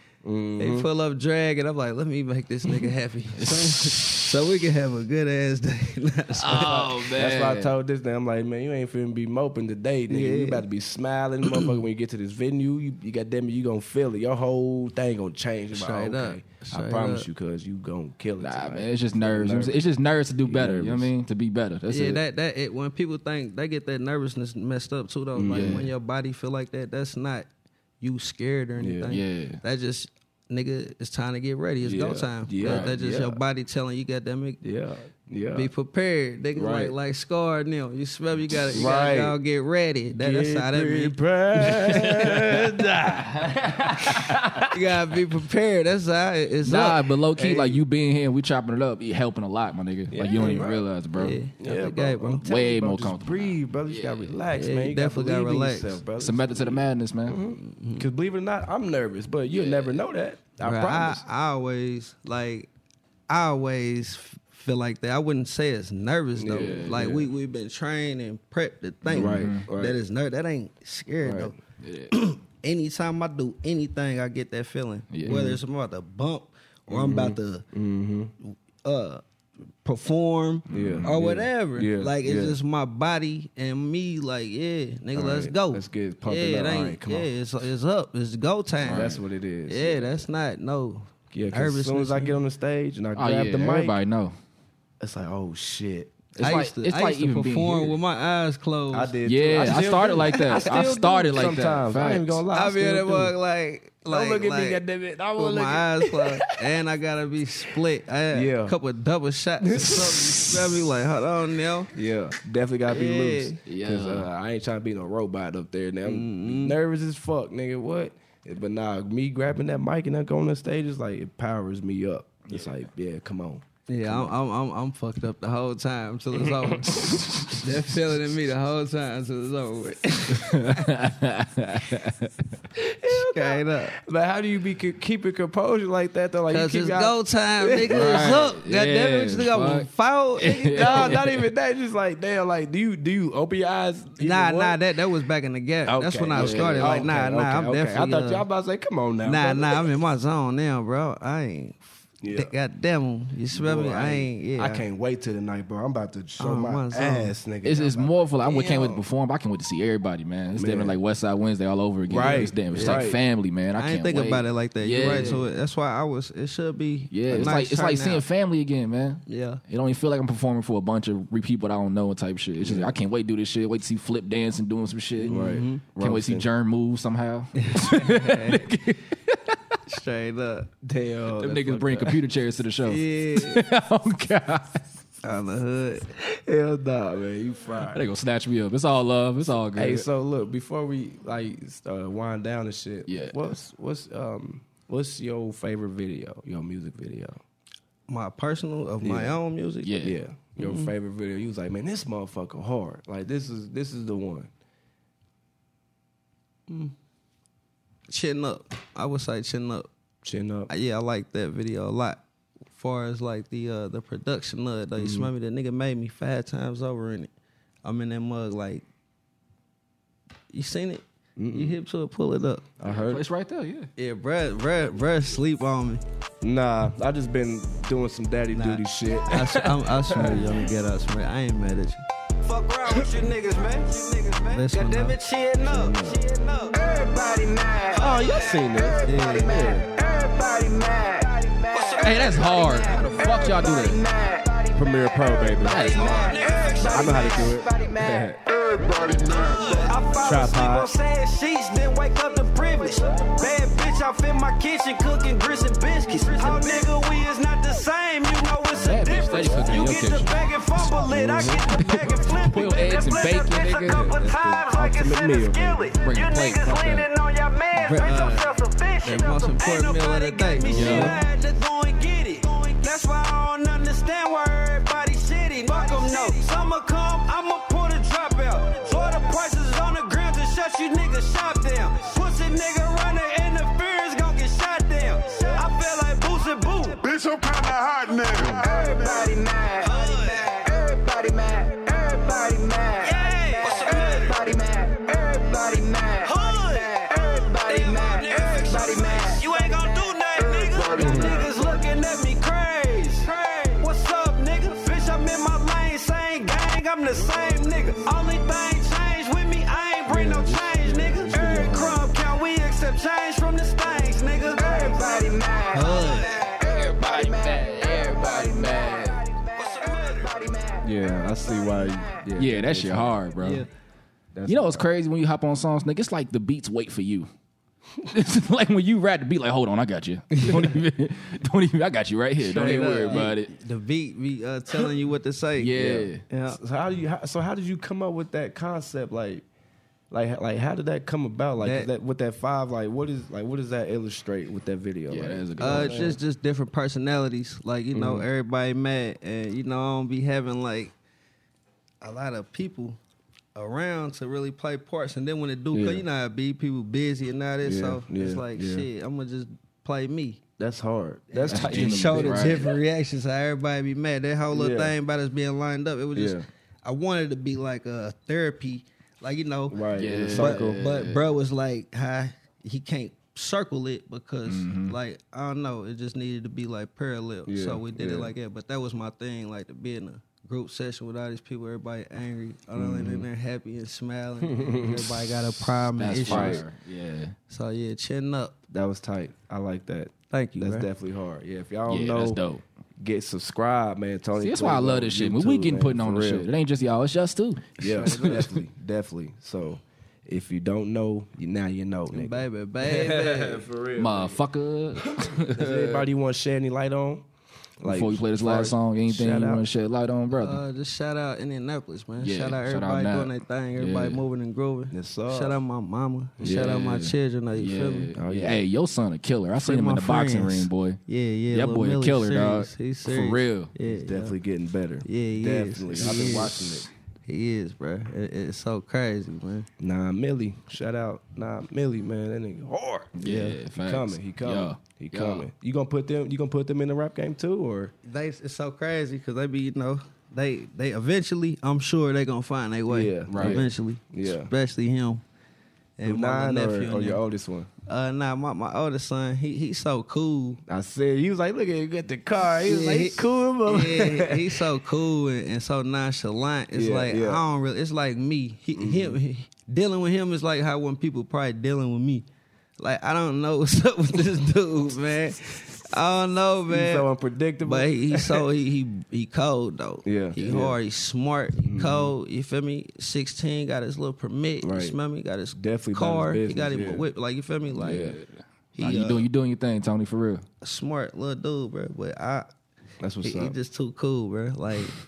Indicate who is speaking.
Speaker 1: They pull up drag, and I'm like, let me make this nigga happy, so, so we can have a good ass day.
Speaker 2: Oh man.
Speaker 3: That's why I told this nigga, I'm like, man, you ain't finna be moping today, nigga. You
Speaker 1: Yeah.
Speaker 3: about to be smiling, motherfucker. When you get to this venue, you, you goddamn it, you gonna feel it. Your whole thing gonna change. I'm Like,
Speaker 1: Straight up.
Speaker 3: okay, I
Speaker 1: Straight
Speaker 3: promise
Speaker 1: up.
Speaker 3: you, cause you gonna kill it.
Speaker 2: Nah,
Speaker 3: tonight.
Speaker 2: man, it's just nerves. You know what I'm saying? It's just nerves to do better. You know what I
Speaker 3: nervous.
Speaker 2: mean? To be better. That's
Speaker 1: yeah,
Speaker 2: it.
Speaker 1: that that it, when people think they get that nervousness messed up too though. Like
Speaker 2: Yeah.
Speaker 1: when your body feel like that, that's not you scared or anything.
Speaker 2: Yeah.
Speaker 1: That just nigga, it's time to get ready. It's
Speaker 3: Yeah.
Speaker 1: go time.
Speaker 3: Yeah.
Speaker 1: That, that just
Speaker 3: Yeah.
Speaker 1: your body telling you, goddamn it,
Speaker 3: Yeah. Yeah.
Speaker 1: Be prepared. They
Speaker 3: Right.
Speaker 1: like like scar now. You smell you gotta you
Speaker 3: Right.
Speaker 1: gotta go get ready. That, that's how that mean. You gotta be prepared. That's how it- it's
Speaker 2: Nah,
Speaker 1: up.
Speaker 2: but low key, like you being here, we chopping it up, you helping a lot, my nigga. like you don't even realize, bro.
Speaker 1: Yeah.
Speaker 3: Yeah,
Speaker 1: That's
Speaker 3: bro.
Speaker 1: the game, bro.
Speaker 3: I'm telling
Speaker 2: Way
Speaker 3: you, bro,
Speaker 2: more
Speaker 3: just
Speaker 2: comfortable.
Speaker 3: Breathe, brother. You just gotta relax,
Speaker 1: Yeah,
Speaker 3: man.
Speaker 1: you
Speaker 3: You definitely
Speaker 1: definitely
Speaker 3: gotta
Speaker 1: gotta
Speaker 3: believe in
Speaker 1: relax.
Speaker 3: Yourself, brother.
Speaker 2: It's a method to the madness,
Speaker 1: Mm-hmm.
Speaker 2: man.
Speaker 3: Because believe it or not, I'm nervous, but you'll never know that. I
Speaker 1: Bruh,
Speaker 3: promise.
Speaker 1: I, I always like I always f- feel like that. I wouldn't say it's nervous though.
Speaker 3: Yeah,
Speaker 1: like
Speaker 3: yeah.
Speaker 1: we we've been trained and prepped to think
Speaker 3: Right, right.
Speaker 1: that is ner- that ain't scared
Speaker 3: Right.
Speaker 1: though. Anytime I do anything, I get that feeling.
Speaker 2: Yeah.
Speaker 1: Whether it's I'm about to bump or
Speaker 3: Mm-hmm.
Speaker 1: I'm about to uh perform
Speaker 3: Yeah, yeah,
Speaker 1: or whatever.
Speaker 3: yeah,
Speaker 1: Like it's
Speaker 3: yeah.
Speaker 1: just my body and me like, yeah, nigga,
Speaker 3: All
Speaker 1: let's
Speaker 3: right,
Speaker 1: go.
Speaker 3: let's get it pumping
Speaker 1: yeah,
Speaker 3: up.
Speaker 1: It
Speaker 3: All
Speaker 1: ain't,
Speaker 3: right, come
Speaker 1: yeah,
Speaker 3: on.
Speaker 1: it's it's up. It's go time.
Speaker 3: That's what it is.
Speaker 1: Yeah, that's not no.
Speaker 3: Yeah, 'cause as soon as I get on the stage and I
Speaker 2: Oh
Speaker 3: grab
Speaker 2: yeah,
Speaker 3: the mic,
Speaker 2: everybody know.
Speaker 3: it's like, oh shit.
Speaker 1: I
Speaker 2: it's
Speaker 1: used
Speaker 2: like-
Speaker 1: to,
Speaker 2: it's
Speaker 1: I
Speaker 2: like
Speaker 1: used to
Speaker 2: even being
Speaker 1: perform
Speaker 2: here.
Speaker 1: with my eyes closed.
Speaker 3: I did.
Speaker 2: Yeah,
Speaker 3: too.
Speaker 2: I
Speaker 3: still
Speaker 2: started
Speaker 3: do.
Speaker 2: like that. I
Speaker 3: still do
Speaker 2: started like that.
Speaker 3: sometimes. I ain't
Speaker 2: Facts.
Speaker 3: gonna lie.
Speaker 1: I be in
Speaker 3: still
Speaker 1: that
Speaker 3: do.
Speaker 1: mug like, like,
Speaker 3: Don't look at
Speaker 1: like,
Speaker 3: me, goddammit. I
Speaker 1: with
Speaker 3: won't
Speaker 1: my
Speaker 3: look at
Speaker 1: eyes closed, and I gotta be split. I had
Speaker 3: Yeah.
Speaker 1: a couple of double shots. Or something. You feel me? Like, hold on now.
Speaker 3: Yeah, definitely gotta be
Speaker 1: Yeah. Mm-hmm.
Speaker 3: loose. Yeah,
Speaker 2: Yeah.
Speaker 3: uh, I ain't trying to be no robot up there. Now, I'm nervous as fuck, nigga. What? But nah, me grabbing that mic and then going on the stage is like it powers me up. It's like, yeah, come on.
Speaker 1: Yeah, I'm, I'm, I'm, I'm fucked up the whole time till it's over. They're feeling in me the whole time till it's over. with. Straight up.
Speaker 3: But how do you be c- keeping composure like that though? Like you
Speaker 1: Cause
Speaker 3: keep
Speaker 1: it's
Speaker 3: your-
Speaker 1: go time, nigga. It's
Speaker 2: Right.
Speaker 1: up. God damn it, what you think I
Speaker 2: Yeah,
Speaker 1: was foul? nigga?
Speaker 3: Nah, not even that. Just like damn, like do you do you open your eyes? even
Speaker 1: Nah,
Speaker 3: once?
Speaker 1: nah, that that was back in the gap. That's
Speaker 3: Okay,
Speaker 1: when I
Speaker 3: okay,
Speaker 1: started. Like,
Speaker 3: okay,
Speaker 1: nah, nah,
Speaker 3: okay,
Speaker 1: I'm
Speaker 3: okay.
Speaker 1: definitely.
Speaker 3: I thought y'all
Speaker 1: uh,
Speaker 3: about to say, come on now.
Speaker 1: Nah,
Speaker 3: brother.
Speaker 1: nah, I'm in my zone now, bro. I ain't.
Speaker 3: Yeah.
Speaker 1: God damn, you smell
Speaker 3: Boy,
Speaker 1: me? I ain't. Yeah,
Speaker 3: I can't wait till tonight, bro. I'm about to show
Speaker 1: Oh,
Speaker 3: my
Speaker 1: my son.
Speaker 3: ass, nigga.
Speaker 2: It's,
Speaker 3: I'm
Speaker 2: it's
Speaker 3: about-
Speaker 2: more for like I can't wait to perform. but I can't wait to see everybody, man. It's
Speaker 3: Man.
Speaker 2: damn like West Side Wednesday all over again.
Speaker 3: Right.
Speaker 2: It's damn. It's
Speaker 3: Right.
Speaker 2: like family, man. I,
Speaker 1: I,
Speaker 2: can't
Speaker 1: ain't think
Speaker 2: wait.
Speaker 1: about it like that.
Speaker 2: Yeah.
Speaker 1: You're right. So that's why I was. It should be.
Speaker 2: Yeah,
Speaker 1: a
Speaker 2: it's
Speaker 1: nice
Speaker 2: like it's like
Speaker 1: turnout.
Speaker 2: seeing family again, man.
Speaker 1: Yeah.
Speaker 2: It don't even feel like I'm performing for a bunch of re- people that I don't know and type shit. It's just I can't wait to do this shit. Wait to see Flip dancing doing some shit. Right. Can't wait to see
Speaker 3: Roasting.
Speaker 2: Jern move somehow.
Speaker 1: straight up.
Speaker 3: Damn,
Speaker 2: Them
Speaker 3: that's
Speaker 2: niggas bring computer chairs to the show.
Speaker 1: Yeah,
Speaker 2: oh god.
Speaker 1: on the hood.
Speaker 3: Hell nah, man. You fried.
Speaker 2: They gonna snatch me up. It's all love. It's all good.
Speaker 3: Hey, so look, before we like uh, wind down and shit,
Speaker 2: Yeah.
Speaker 3: what's what's um what's your favorite video, your music video?
Speaker 1: My personal of my own music.
Speaker 2: yeah.
Speaker 3: Yeah. Your favorite video. You was like, man, this motherfucker hard. Like this is this is the one.
Speaker 1: chin up. I would say chin up.
Speaker 3: Chin up.
Speaker 1: Uh, yeah, I like that video a lot. Far as like the uh the production of it, though, you smell me. That nigga made me five times over in it. I'm in that mug like. You seen it? You hip to it? Pull it up.
Speaker 3: I heard.
Speaker 2: it's right there. Yeah.
Speaker 1: Yeah, bruh, bruh, bruh, sleep on me.
Speaker 3: Nah, I just been doing some daddy duty shit.
Speaker 1: I, s- I'm, I swear you don't get us, man. I ain't mad at you.
Speaker 4: Fuck around with you niggas, man. You niggas, man.
Speaker 1: This one,
Speaker 4: God damn
Speaker 1: though.
Speaker 4: it, chin up. Chin up. Everybody mad.
Speaker 3: Oh, y'all seen this?
Speaker 4: Everybody
Speaker 1: Yeah.
Speaker 4: mad. Everybody mad.
Speaker 2: Hey, that's hard. How the fuck y'all do that?
Speaker 4: that?
Speaker 3: Premiere Pro, baby.
Speaker 2: That is hard.
Speaker 3: I know how to do it.
Speaker 4: Everybody mad.
Speaker 5: Everybody mad.
Speaker 4: I fall asleep
Speaker 3: Tripod.
Speaker 4: on sand sheets, then wake up the privilege. Bad bitch off in my kitchen cooking grits and biscuits. Oh, nigga, we is not the same. You know it's a
Speaker 2: Bad bitch,
Speaker 4: difference.
Speaker 2: they cooking
Speaker 4: You
Speaker 2: in your
Speaker 4: get the
Speaker 2: kitchen.
Speaker 4: bag and fumble it. I get the bag and flip it.
Speaker 2: Boiled eggs and
Speaker 4: Then flip
Speaker 2: bacon,
Speaker 4: that bitch
Speaker 2: nigga.
Speaker 4: A couple
Speaker 2: That's the
Speaker 4: times like it's in a
Speaker 3: ultimate meal.
Speaker 4: skillet.
Speaker 2: Bring
Speaker 4: You
Speaker 2: a plate, fuck
Speaker 4: niggas
Speaker 2: that. uh,
Speaker 4: leaning on your man.
Speaker 1: Bruh,
Speaker 4: Make yourself sufficient.
Speaker 1: that most
Speaker 4: Ain't
Speaker 1: important meal of the
Speaker 4: nobody got
Speaker 1: day.
Speaker 4: me shit.
Speaker 2: Yeah.
Speaker 4: I had to go and get it. That's why I don't understand why everybody shitty. Fuck 'em, no. Summer come, I'ma put a drop out. Florida prices on the ground to shut you niggas shop down. Pussy nigga running interference gon' get shot down. I feel like Boosie Boo.
Speaker 5: Bitch, I'm kinda hot now.
Speaker 4: Everybody mad. Everybody mad. Everybody mad. Everybody mad. Everybody mad. Everybody mad. Everybody mad. You ain't gonna do nothing, nigga. You niggas looking at me crazy. What's up, nigga? Bitch, I'm in my lane, same gang. I'm the same nigga. Only thing changed with me, I ain't bring no change, nigga. Every crumb count, we accept change from the things, nigga. Everybody mad.
Speaker 2: Everybody mad. Everybody mad.
Speaker 3: Yeah, I see why. Yeah,
Speaker 2: Yeah, that shit hard, bro.
Speaker 1: Yeah.
Speaker 2: You know what's crazy when you hop on songs, nigga? It's like the beats wait for you. It's like when you rap the beat, like, hold on, I got you. Don't even, don't even I got you right here. Don't even
Speaker 1: Straight
Speaker 2: worry
Speaker 1: up.
Speaker 2: about it.
Speaker 1: The beat be uh, telling you what to say.
Speaker 2: Yeah.
Speaker 1: yeah.
Speaker 3: So how do you? How, so how did you come up with that concept? Like, like, like, how did that come about? Like
Speaker 1: That-
Speaker 3: that, with that five, like, what is like, what does that illustrate with that video?
Speaker 2: Yeah,
Speaker 3: like?
Speaker 2: that is a good
Speaker 1: Uh,
Speaker 2: one.
Speaker 1: it's just just different personalities. Like you know,
Speaker 3: Mm-hmm.
Speaker 1: everybody mad, and you know, I don't be having like a lot of people around to really play parts. And then when it do,
Speaker 3: Yeah.
Speaker 1: cause you know, how it be people busy and all that,
Speaker 3: Yeah,
Speaker 1: so it's
Speaker 3: yeah,
Speaker 1: like
Speaker 3: yeah.
Speaker 1: shit. I'm gonna just play me.
Speaker 3: That's hard. That's
Speaker 2: That's
Speaker 3: how
Speaker 2: genuine.
Speaker 3: you
Speaker 1: It showed the
Speaker 2: Right.
Speaker 1: different reactions. How everybody be mad. That whole little
Speaker 3: Yeah.
Speaker 1: thing about us being lined up. It was just
Speaker 3: Yeah.
Speaker 1: I wanted to be like a therapy, like you know,
Speaker 3: right. in
Speaker 2: Yeah.
Speaker 3: the
Speaker 1: but,
Speaker 3: circle.
Speaker 1: but bro was like, "Hi, he can't circle it because
Speaker 2: Mm-hmm.
Speaker 1: like I don't know, it just needed to be like parallel."
Speaker 3: Yeah,
Speaker 1: so we did it
Speaker 3: yeah.
Speaker 1: like that. But that was my thing, like to be in a group session with all these people, everybody angry, all in there happy and smiling. everybody got a problem and
Speaker 2: Mm-hmm. That's
Speaker 1: issues.
Speaker 2: fire. Yeah.
Speaker 1: So yeah, chin up.
Speaker 3: that was tight. I like that.
Speaker 1: Thank you.
Speaker 3: That's
Speaker 1: bro.
Speaker 3: definitely hard. Yeah, if y'all don't
Speaker 2: Yeah,
Speaker 3: know,
Speaker 2: that's dope.
Speaker 3: get subscribed, man. Tony,
Speaker 2: See, that's why I
Speaker 3: Clay on
Speaker 2: love this shit. man. we
Speaker 3: YouTube,
Speaker 2: getting
Speaker 3: man,
Speaker 2: putting on
Speaker 3: for
Speaker 2: the
Speaker 3: real.
Speaker 2: shit. It ain't just y'all, it's us too.
Speaker 3: Yeah, definitely, definitely. So if you don't know, you, now you know, nigga.
Speaker 1: baby, baby.
Speaker 2: Motherfucker.
Speaker 3: Does anybody want to shed any light on? Like,
Speaker 2: Before we play this
Speaker 3: far
Speaker 2: last
Speaker 3: as-
Speaker 2: song, anything
Speaker 3: shout
Speaker 2: you
Speaker 3: out.
Speaker 2: want to shed light on, brother?
Speaker 1: Uh, just shout out Indianapolis, man.
Speaker 2: Yeah,
Speaker 1: shout out
Speaker 2: shout out
Speaker 1: everybody
Speaker 2: Nap.
Speaker 1: doing their thing, everybody
Speaker 2: Yeah.
Speaker 1: moving and grooving.
Speaker 3: Yes, sir.
Speaker 1: Shout out my mama. Shout out my
Speaker 2: Yeah.
Speaker 1: children. Now you
Speaker 2: yeah.
Speaker 1: feel me?
Speaker 3: Oh, yeah.
Speaker 2: Hey, your son a killer. I seen
Speaker 1: Free
Speaker 2: him in
Speaker 1: my
Speaker 2: the boxing
Speaker 1: friends.
Speaker 2: ring, boy.
Speaker 1: Yeah, yeah.
Speaker 2: That
Speaker 1: Lil
Speaker 2: boy a
Speaker 1: Millie
Speaker 2: killer,
Speaker 1: serious.
Speaker 2: dog.
Speaker 1: He's
Speaker 2: For
Speaker 1: serious.
Speaker 2: real.
Speaker 1: Yeah,
Speaker 3: It's definitely getting better.
Speaker 1: Yeah, he
Speaker 3: definitely.
Speaker 1: is.
Speaker 3: I've been
Speaker 1: He
Speaker 3: watching
Speaker 1: is.
Speaker 3: it.
Speaker 1: He is, bro. It, it's so crazy, man.
Speaker 3: Nah, Millie. Shout out. Nah, Millie, man. That nigga hard.
Speaker 2: Yeah,
Speaker 3: he
Speaker 2: facts.
Speaker 3: coming. He coming.
Speaker 2: Yeah.
Speaker 3: He
Speaker 2: Yeah.
Speaker 3: coming. You gonna put them? You gonna put them in the rap game too, or
Speaker 1: They it's so crazy because they be you know they they eventually I'm sure they gonna find their way.
Speaker 3: Yeah, right.
Speaker 1: Eventually,
Speaker 3: Yeah.
Speaker 1: Especially him and my
Speaker 3: nine
Speaker 1: little
Speaker 3: or,
Speaker 1: nephew.
Speaker 2: Oh,
Speaker 3: or
Speaker 1: and
Speaker 3: your
Speaker 1: them.
Speaker 3: oldest one?
Speaker 1: uh, nah, my my oldest son. He he's so cool.
Speaker 3: I said he was like, look at you get the car. He was
Speaker 1: Yeah,
Speaker 3: like,
Speaker 1: he-
Speaker 3: he cool, but
Speaker 1: yeah, he's so cool and, and so nonchalant. It's
Speaker 3: Yeah,
Speaker 1: like I
Speaker 3: yeah. Mm-hmm.
Speaker 1: don't really. It's like me. He, him, he- dealing with him is like how when people probably dealing with me. Like I don't know what's up with this dude, man. I don't know,
Speaker 3: he's
Speaker 1: man.
Speaker 3: so unpredictable.
Speaker 1: but he, he so he, he he cold though.
Speaker 3: Yeah,
Speaker 1: he
Speaker 3: yeah. Mm-hmm.
Speaker 1: hard. He smart. He cold. You feel me? Sixteen got his little permit.
Speaker 3: Right.
Speaker 1: You smell me? Got his
Speaker 3: Definitely about
Speaker 1: car.
Speaker 3: his
Speaker 1: he got him
Speaker 3: business,
Speaker 1: a
Speaker 3: yeah.
Speaker 1: whip. Like you feel me? Like
Speaker 2: Yeah.
Speaker 1: he
Speaker 2: Nah, you
Speaker 1: uh,
Speaker 2: doing you doing your thing, Tony, for real.
Speaker 1: a smart little dude, bro. But I
Speaker 3: that's what's
Speaker 1: he, he
Speaker 3: up.
Speaker 1: just too cool, bro. Like.